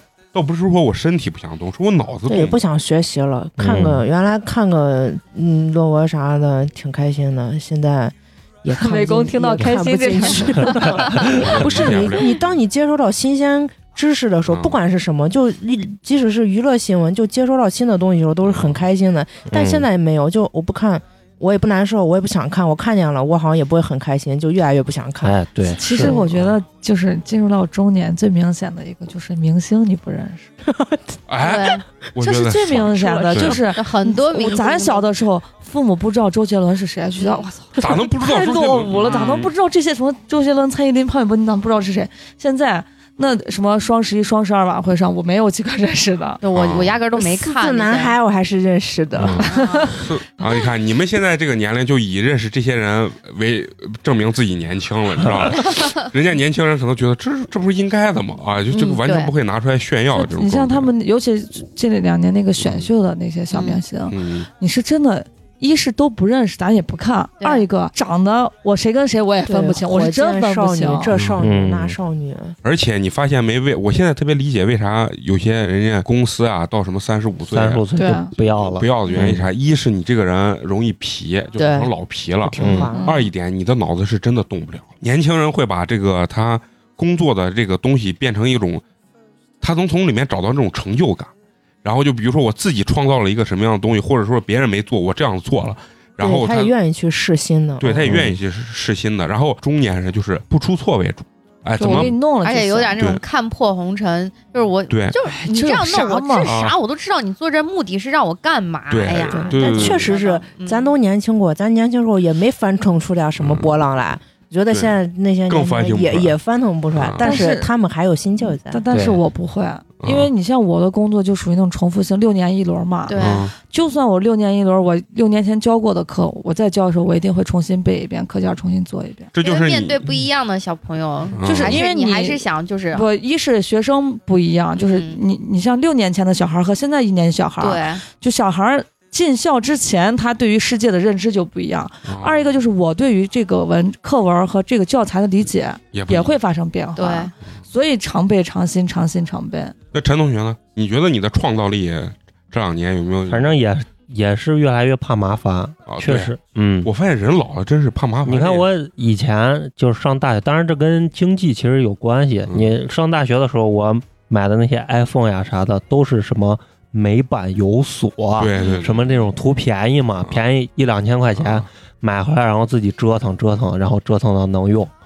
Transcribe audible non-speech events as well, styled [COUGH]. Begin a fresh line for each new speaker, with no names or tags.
倒不是说我身体不想动，是我脑子
对，也
动
不想学习了。
嗯
看个、原来看个嗯论文啥的挺开心的，现在
[LAUGHS]
也看
美
不
工
进
听到
也
开
看
心
不
这
进
两
去
不 [LAUGHS]
[LAUGHS] 不是你你当你接收到新鲜知识的时候，
嗯
不管是什么，就一即使是娱乐新闻，就接收到新的东西的时候都是很开心
嗯
的。但现在也没有，就我不看。我也不难受，我也不想看，我看见了，我好像也不会很开心，就越来越不想看。
哎，对，
其
是
实我觉得，就是进入到中年最明显的一个就是明星你不认识，
哎，
对，
我觉
这
得
是最明显的，
对
就是
这很多
嗯我
明
咱
星
小的时候，父母不知道周杰伦是谁，就觉得
嗯
我操，
咋能不知道
太
周杰伦嗯
落伍了，咋能不知道这些什么周杰伦、蔡依林、潘玮柏，你咋不知道是谁？现在那什么双十一、双十二晚会上，我没有几个认识的。
就我
啊
我压根儿都没
四
看
字
那些
男孩哎我还是认识的，
嗯
啊
啊，你看你们现在这个年龄就以认识这些人为证明自己年轻了，你知道
[LAUGHS]
吗？人家年轻人可能觉得这这不是应该的吗？啊，就这个
嗯
完全
对
不会拿出来炫耀的这
就
种。
[LAUGHS] 你像他，们，尤其这两年那个选秀的那些小明星，
嗯，
你是真的。一是都不认识，咱也不看；
对
二一个长得我谁跟谁我也分不清，我是真分不
少女
清。
这少女
嗯
那少女，
而且你发现没为，我现在特别理解为啥有些人家公司啊，到什么三十五岁
三十五岁
对
就
啊
不要了嗯
不，要的原因是啥？一是你这个人容易皮，就
对
成老皮了
不；听话。
嗯
二一点，你的脑子是真的动不了。年轻人会把这个他工作的这个东西变成一种，他能从里面找到这种成就感。然后就比如说我自己创造了一个什么样的东西，或者说别人没做，我这样做了，然后
对他也愿意去试新的，
对他也
嗯
愿意去试试新的。然后中年人就是不出错为主，哎，
就
怎
我
么
给你弄了就
而
行，
且有点那种
对
看破红尘，就是我
对
就是你
这
这样
有
弄我
啥嘛
这啥我都知道，你做这目的是让我干嘛
对
呀？
对
但
对
确实是，
嗯
咱都年轻过，咱年轻时候也没翻腾出点什么波浪来。觉得
对
现在那些
更
年轻
翻
人
腾不
也
出来
也翻腾不出来
啊，
但
但
是
是
他们还有新旧在。
但但是
对
我不会，
嗯
因为你像我的工作就属于那种重复性，六年一轮嘛。
对
嗯
就算我六年一轮，我六年前教过的课，我再教的时候，我一定会重新背一遍课件，重新做一遍。
这就
因
是
为
你
面对不一样的小朋友，
嗯
就是
还
因为
你
你
还是想就是啊
不，一是学生不一样，就是
嗯
你你像六年前的小孩儿和现在一年级小孩儿，
对
就小孩儿进校之前，他对于世界的认知就不一样。
嗯
二一个就是我对于这个文课文和这个教材的理解
也不一
也
样
会发生变
对
化，所以常备常新，常新常备。
那陈同学呢？你觉得你的创造力这两年有没有？
反正也也是越来越怕麻烦，
啊
确，
对
实，嗯。
我发现人老了真是怕麻烦。
你看我以前就是上大学，当然这跟经济其实有关系。
嗯
你上大学的时候，我买的那些 iPhone 呀啥的，都是什么美版有锁，
对对对
什么那种图便宜嘛，
啊
便宜一两千块钱
啊
买回来，然后自己折腾折腾，然后折腾到能用。